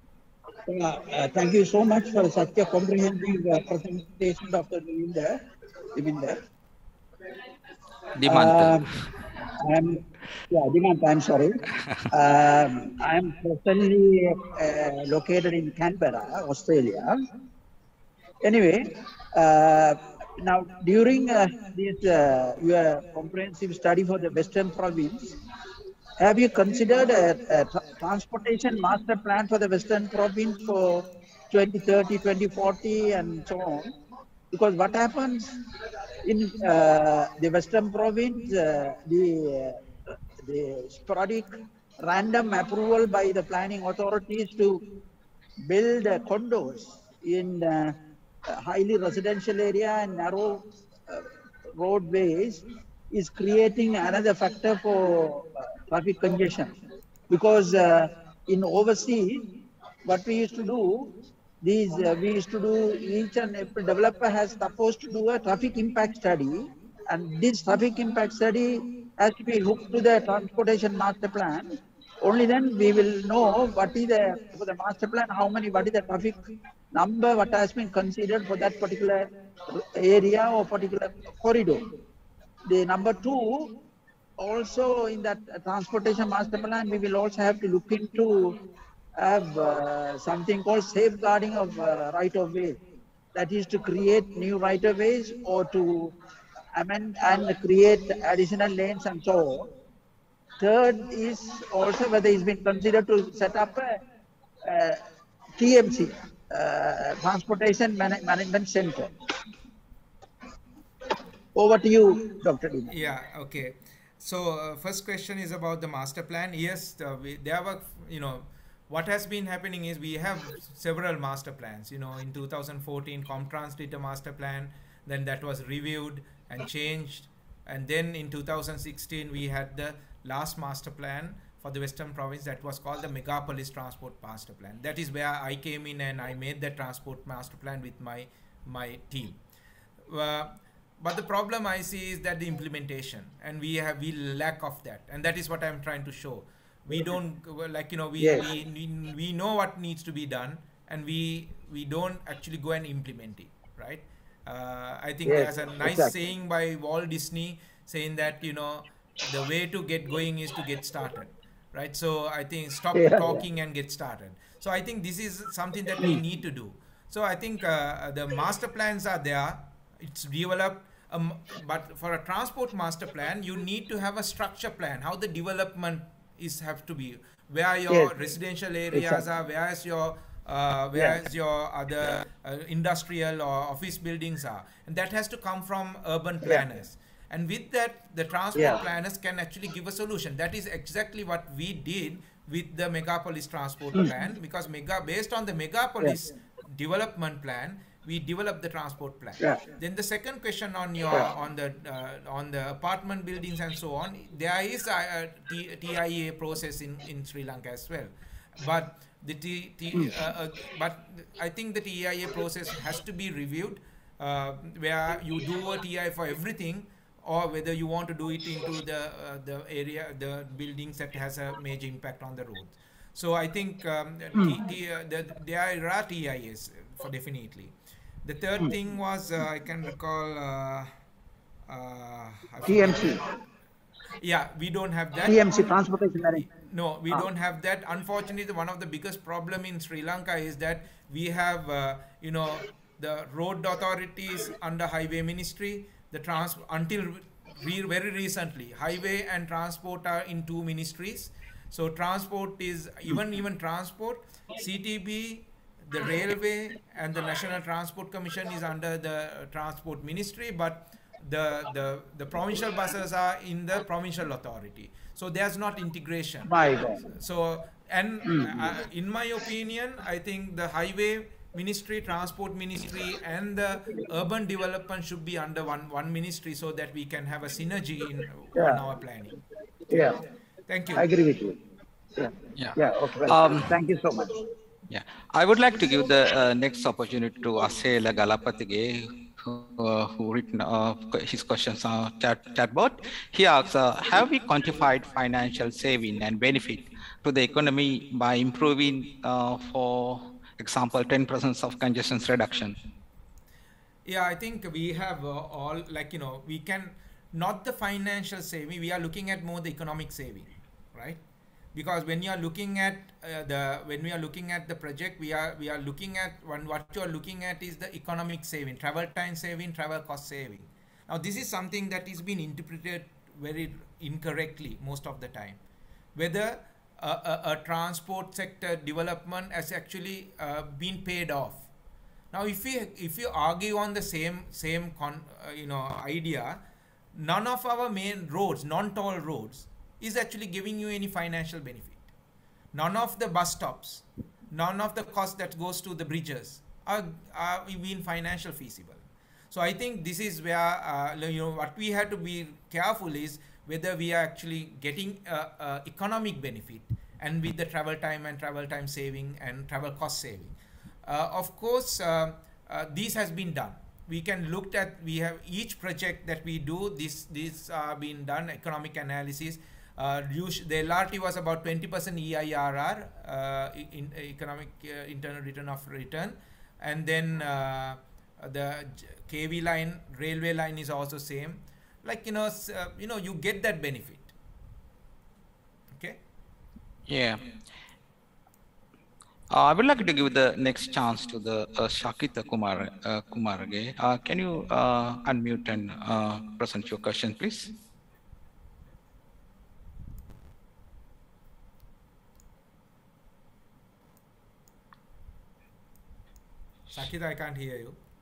Uh, uh, thank you so much for such a comprehensive uh, presentation, Dr. Devinder. Devinder. Dimantha. Um, I'm, yeah, Dimant, I'm sorry. um, I'm presently uh, located in Canberra, Australia. Anyway, uh, now during uh, this uh, your comprehensive study for the Western Province, have you considered a, a transportation master plan for the Western Province for 2030, 2040, and so on? Because what happens in uh, the Western Province, uh, the uh, the sporadic random approval by the planning authorities to build uh, condos in uh, highly residential area and narrow uh, roadways is creating another factor for traffic congestion. Because uh, in overseas what we used to do these uh, we used to do each and every developer has supposed to do a traffic impact study. And this traffic impact study has to be hooked to the transportation master plan. Only then we will know what is the for the master plan how many what is the traffic number what has been considered for that particular area or particular corridor. The number two also in that transportation master plan we will also have to look into have uh, something called safeguarding of uh, right of way that is to create new right of ways or to amend and create additional lanes and so on third is also whether it's been considered to set up a, a TMC, uh, Transportation Man- Management Center. Over to you, Dr. Dina. Yeah, okay. So uh, first question is about the master plan. Yes, uh, we, there were, you know, what has been happening is we have several master plans. You know, in 2014, Comtrans did a master plan, then that was reviewed and changed, and then in 2016 we had the last master plan for the Western Province that was called the Megapolis Transport Master Plan. That is where I came in and I made the transport master plan with my my team. Uh, but the problem I see is that the implementation, and we have we lack of that, and that is what I'm trying to show. We don't like you know we, Yes. we, we know what needs to be done, and we we don't actually go and implement it, right? Uh, I think Yes, there's a nice exactly. saying by Walt Disney saying that you know the way to get going is to get started, right? So I think stop Yeah. talking and get started. So I think this is something that we need to do. So I think uh, the master plans are there. It's developed. Um, but for a transport master plan, you need to have a structure plan. How the development is have to be. Where your Yes. residential areas Exactly. are. Where is your uh, where is your other uh, industrial or office buildings are, and that has to come from urban Yeah. planners. And with that, the transport Yeah. planners can actually give a solution. That is exactly what we did with the Megapolis transport Hmm. plan because mega based on the Megapolis development plan, we developed the transport plan. Yeah. Then the second question on your Yeah. on the uh, on the apartment buildings and so on, there is a, a TIA process in in Sri Lanka as well, but the T, T Hmm. uh, uh, but I think the TIA process has to be reviewed, uh, where you do a TI for everything, or whether you want to do it into the uh, the area the buildings that has a major impact on the road. So I think um, T, T, uh, the, there are TIAs for definitely. The third thing was uh, I can recall. Uh, uh, TMC. Yeah, we don't have that. TMC transportation management. No, we don't have that. Unfortunately, one of the biggest problem in Sri Lanka is that we have, uh, you know, the road authorities under highway ministry, the trans until re very recently, highway and transport are in two ministries. So transport is even even transport, CTB, the railway and the National Transport Commission is under the transport ministry, but the the the provincial buses are in the provincial authority. So there's not integration. My God. So and uh, in my opinion, I think the highway ministry, transport ministry, and the urban development should be under one one ministry so that we can have a synergy in, Yeah. in our planning. Yeah, Thank you. I agree with you. Yeah, Yeah. yeah, okay. Um, Thank you so much. Yeah, I would like to give the uh, next opportunity to Asela Galapatige, who, uh, who written uh, his questions on chat chatbot. He asks, uh, have we quantified financial saving and benefit to the economy by improving, uh, for example, 10% of congestion reduction? Yeah, I think we have uh, all like you know we can not the financial saving. We are looking at more the economic saving, right? Because when you are looking at uh, the when we are looking at the project, we are we are looking at one what you are looking at is the economic saving, travel time saving, travel cost saving. Now this is something that is being interpreted very incorrectly most of the time. Whether a, a, transport sector development has actually uh, been paid off now, if we if you argue on the same same con, uh, you know idea, none of our main roads, non-toll roads, is actually giving you any financial benefit. None of the bus stops, none of the cost that goes to the bridges are are being financial feasible. So I think this is where uh, you know what we have to be careful is whether we are actually getting uh, uh, economic benefit and with the travel time and travel time saving and travel cost saving. Uh, of course, uh, uh, this has been done. We can look at we have each project that we do. This this uh, been done economic analysis. Uh, the LRT was about 20% EIRR, uh, in economic uh, internal return of return, and then uh, the KV line, railway line is also same. Like you know, uh, you know, you get that benefit. Okay. Yeah. Uh, I would like to give the next chance to the uh, Shakita Kumar uh, Kumarage. Can you unmute and present your question, please? Sakita, I can't hear you.